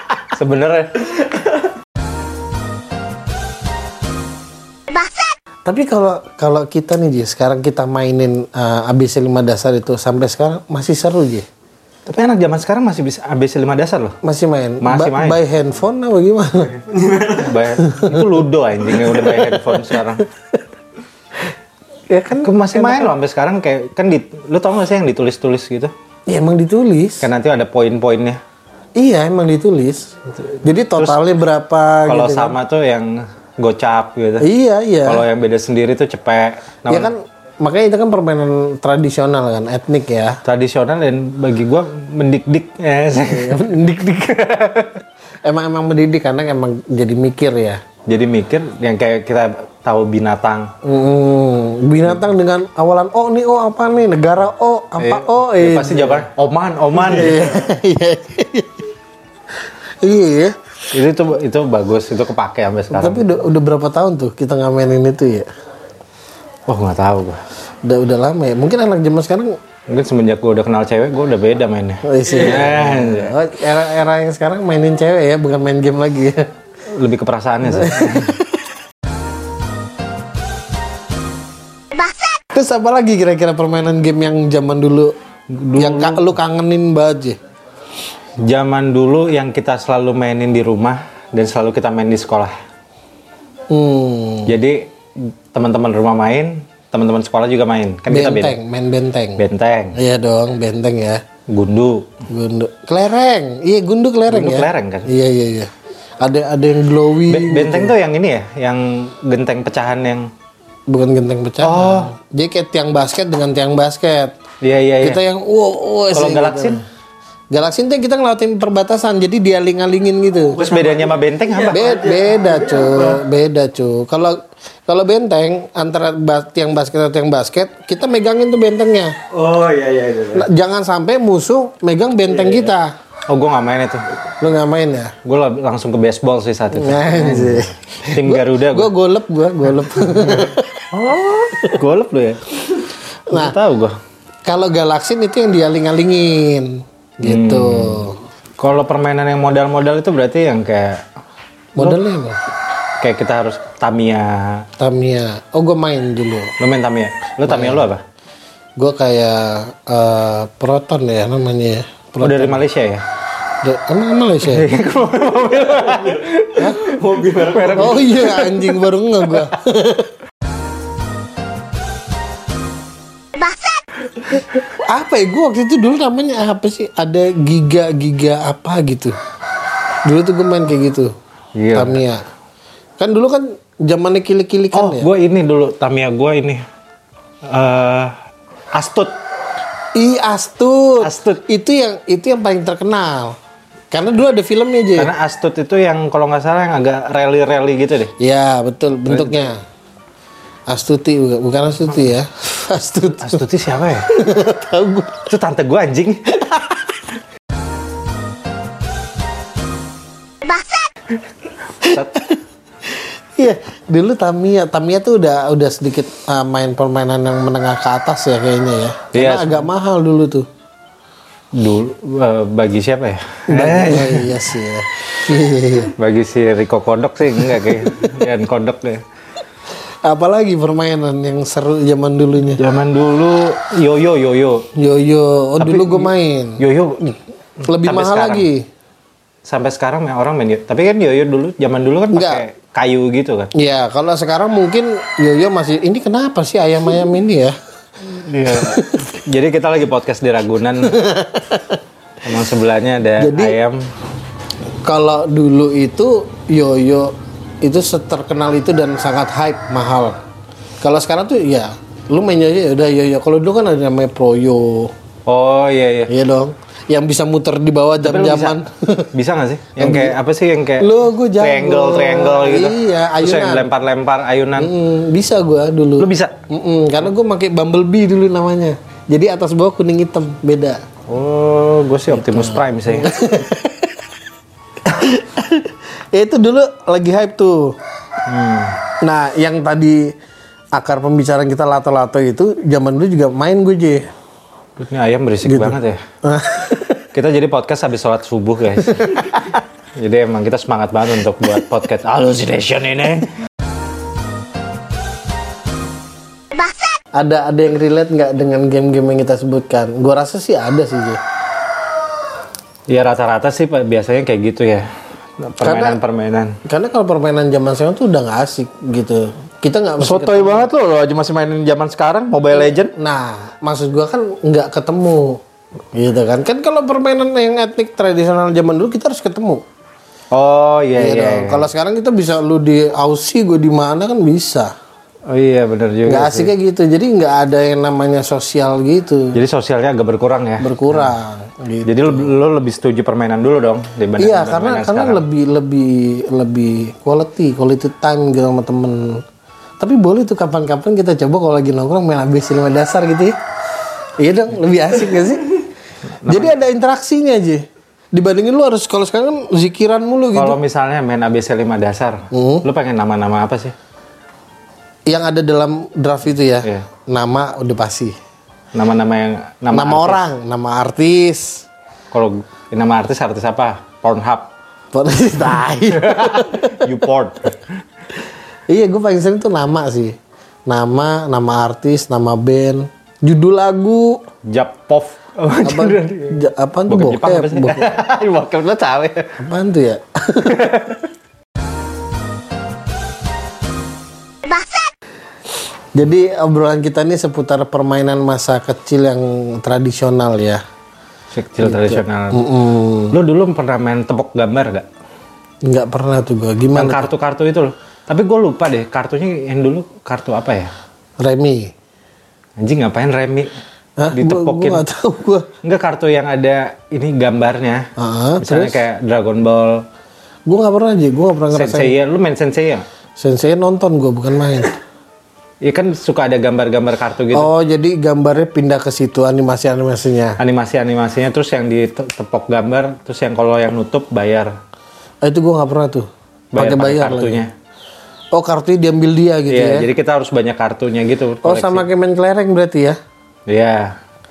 Sebenernya. tapi kalau kalau kita nih Ji, sekarang kita mainin eh, ABC 5 dasar itu sampai sekarang masih seru Ji Tapi anak zaman sekarang masih bisa ABC 5 dasar loh. masih main Masih main. by handphone apa gimana Bayar- itu ludo anjing yang udah bayar handphone sekarang. ya kan Ke- Masih main loh sampai sekarang kayak kan di, lu tau gak sih yang ditulis-tulis gitu? ya, emang ditulis Kan nanti ada poin-poinnya. iya emang ditulis jadi totalnya berapa Kalau gitu kan. sama tuh yang gocap gitu. iya iya Kalau yang beda sendiri tuh cepek. Nah, ya kan makanya itu kan permainan tradisional kan etnik ya tradisional dan bagi gua mendikdik ya. Iya. mendikdik. emang emang mendidik karena emang jadi mikir ya Jadi mikir yang kayak kita tahu binatang. Hmm, binatang dengan awalan "Oh, O nih O apa nih negara O apa O ya eh. pasti jawaban oman, oman. Iya. Iya. itu itu itu bagus, itu kepake sampai sekarang. Tapi udah, udah berapa tahun tuh kita nggak mainin itu ya? Wah, Oh, nggak tahu gua. Udah udah lama ya. Mungkin anak zaman sekarang Mungkin semenjak gua udah kenal cewek, gua udah beda mainnya. Oh, isi. Ya, Oh, era-era yang sekarang mainin cewek ya, bukan main game lagi ya. lebih ke perasaannya sih. Terus apa lagi kira-kira permainan game yang zaman dulu, yang ka- lu kangenin banget ya? Zaman dulu yang kita selalu mainin di rumah dan selalu kita main di sekolah. Hmm. Jadi teman-teman rumah main, teman-teman sekolah juga main. Kan kita benteng, beda. main benteng. Benteng, Iya dong, benteng ya. gundu. Gundu, kelereng. Iya, gundu kelereng Gundu ya. kelereng kan? Iya, iya, iya. Ada ada yang glowing. Be- benteng tuh yang ini ya, yang genteng pecahan yang Bukan genteng pecah. Oh. Jadi kayak tiang basket dengan tiang basket. Iya iya iya. Kita yang wow, wow Kalau sih, galaksin? gitu. Galaksin tuh yang kita ngelawatin perbatasan, jadi dia aling-alingin gitu. Terus bedanya sama Iya, benteng apa? Iya, Be- beda cu, beda cu. Kalau kalau benteng antara ba- tiang basket atau tiang basket, kita megangin tuh bentengnya. Oh iya iya iya. Nah, jangan sampai musuh megang benteng kita. Oh, gue nggak main itu. Lu nggak main ya? Gue langsung ke baseball sih Iya. saat itu. Anjir. Iya. Tim Garuda Gue gue. golep, gue golep. Golep lu ya. Nah. Nah, tahu gue. kalau galaksin itu yang dia aling-alingin gitu. Hmm. Kalau permainan yang modal-modal itu berarti yang kayak Modelnya apa? kayak kita harus Tamiya. Tamiya. Oh, gue main dulu. Lu main Tamiya? Lu Tamiya lu apa? Gue kayak eh, Proton ya namanya. ya. Lu Proton. dari Iya, Malaysia ya? Da- Emang Malaysia ya? Mobil merah. Oh iya anjing baru nge gua. apa ya gue waktu itu dulu namanya apa sih ada giga giga apa gitu dulu tuh gue main kayak gitu Iya. Tamiya kan dulu kan zamannya kili-kili kan Oh, ya gue ini dulu Tamiya gue ini. eh Astut. i astut Astut. itu yang itu yang paling terkenal karena dulu ada filmnya aja Karena Astut itu yang kalau nggak salah yang agak rally-rally gitu deh. ya betul bentuknya astuti bukan- bukan astuti ya astut Astuti siapa ya? tahu gue itu tante gue anjing. Iya, dulu Tamiya, Tamiya tuh udah udah sedikit uh, main permainan yang menengah ke atas ya kayaknya ya. Karena Iya, agak mahal dulu tuh. Dulu eh, bagi siapa ya? Iya, iya sih. Ya. Iya, iya. Bagi si Riko Kodok sih enggak kayak Ian Kodok deh. Apalagi permainan yang seru zaman dulunya. Zaman dulu yoyo yoyo. Yoyo, oh Tapi- dulu gue main. Yoyo Lebih sampai mahal sekarang. lagi. sampai sekarang ya orang main yoyo. Tapi kan yoyo dulu zaman dulu kan Enggak. pakai kayu gitu kan. Iya, kalau sekarang mungkin Yoyo masih ini kenapa sih ayam-ayam ini ya? Iya. Jadi kita lagi podcast di Ragunan. Emang sebelahnya ada Jadi- ayam. Kalau dulu itu Yoyo itu terkenal itu dan sangat hype mahal. Kalau sekarang tuh ya lu main Yoyo ya udah Yoyo. Kalau dulu kan ada namanya Proyo. Oh iya iya. Iya dong. Yang bisa muter di bawah Tapi lu jam-jaman. bisa, bisa gak sih? Yang kayak apa sih yang kayak Lu, gua jago. triangle triangle gitu. Iya, Terus yang ayunan. lempar-lempar ayunan. Mm, bisa gua dulu. Lu bisa? Mm-mm, karena gua pakai Bumblebee dulu namanya. Jadi atas bawah kuning hitam, beda. Oh, gue Gitu. sih Optimus Prime sih. Ya, itu dulu lagi hype tuh. Nah, yang tadi akar pembicaraan kita lato-lato itu zaman dulu juga main gue, J. Ini ayam berisik Gitu. banget ya. Kita jadi podcast habis sholat subuh guys. jadi emang kita semangat banget untuk buat podcast hallucination ini. ada ada yang relate nggak dengan game-game yang kita sebutkan? Gua rasa sih ada sih, J. Ya rata-rata sih Pak, biasanya kayak gitu ya. Permainan-permainan. Karena kalau permainan zaman sekarang tuh udah nggak asik gitu. Kita nggak mesti Sotoy banget lo, lo aja masih mainin zaman sekarang Mobile Legend. Nah, maksud gua kan nggak ketemu, gitu kan? Kan kalau permainan yang etnik tradisional zaman dulu kita harus ketemu. Oh Iya iya iya. dong. iya. Kalau sekarang kita bisa lu di Aussie, gue di mana kan bisa. Oh iya bener juga. Nggak sih. asik kayak gitu. Jadi nggak ada yang namanya sosial gitu, Jadi sosialnya agak berkurang ya. berkurang. Gitu. Jadi lo, lo lebih setuju permainan dulu dong dibanding Iya, permainan karena karena sekarang. lebih lebih lebih quality, quality time gitu sama temen. Tapi boleh tuh kapan-kapan kita coba kalau lagi nongkrong main ABC 5 dasar gitu ya. Iya dong, lebih asik gak sih? Nah, Jadi ada interaksinya aja. Dibandingin lu harus kalau sekarang kan zikiran mulu gitu. Kalau misalnya main ABC 5 dasar, Hmm. lo pengen nama-nama apa sih? Yang ada dalam draft itu ya. Iya. Nama udah pasti. Nama-nama yang Nama, artis. orang, nama artis. Kalau nama artis artis apa? Pornhub, Pokoknya tai. YouPorn. Iya, gue paling sering tuh nama sih. Nama, nama artis, nama band, judul lagu. Japov. apa ja, apaan tuh Oh, bokep, Bokep Jepang apa sih? Bokep. Bokep lo tahu ya. apaan tuh ya Jadi obrolan kita ini seputar permainan masa kecil yang tradisional ya. Kecil tradisional. gitu. Mm-mm. Lo dulu pernah main tepok gambar gak? Nggak pernah tuh gue. Yang Gimana? kartu-kartu itu loh. Tapi gue lupa deh kartunya yang dulu kartu apa ya? Remi. Anjing ngapain Remi? Hah? Gue Ditepokin. nggak tahu gue. Enggak kartu yang ada ini gambarnya. Ah, Misalnya terus? kayak Dragon Ball, Gue nggak pernah aja. Gue nggak pernah ngerasain. Sensei ya. Lu main Sensei ya? Sensei nonton gue bukan main. Iya kan suka ada gambar-gambar kartu gitu. Oh jadi gambarnya pindah ke situ animasi animasinya. Animasi-animasinya terus yang ditepok gambar, terus yang kalau yang nutup bayar. Eh, itu gue nggak pernah tuh. Pakai Bayar pakai bayar kartunya. lagi. Oh kartunya diambil dia gitu Iya, ya. jadi kita harus banyak kartunya gitu. Oh koleksi. sama kayak main kelereng berarti ya? Iya.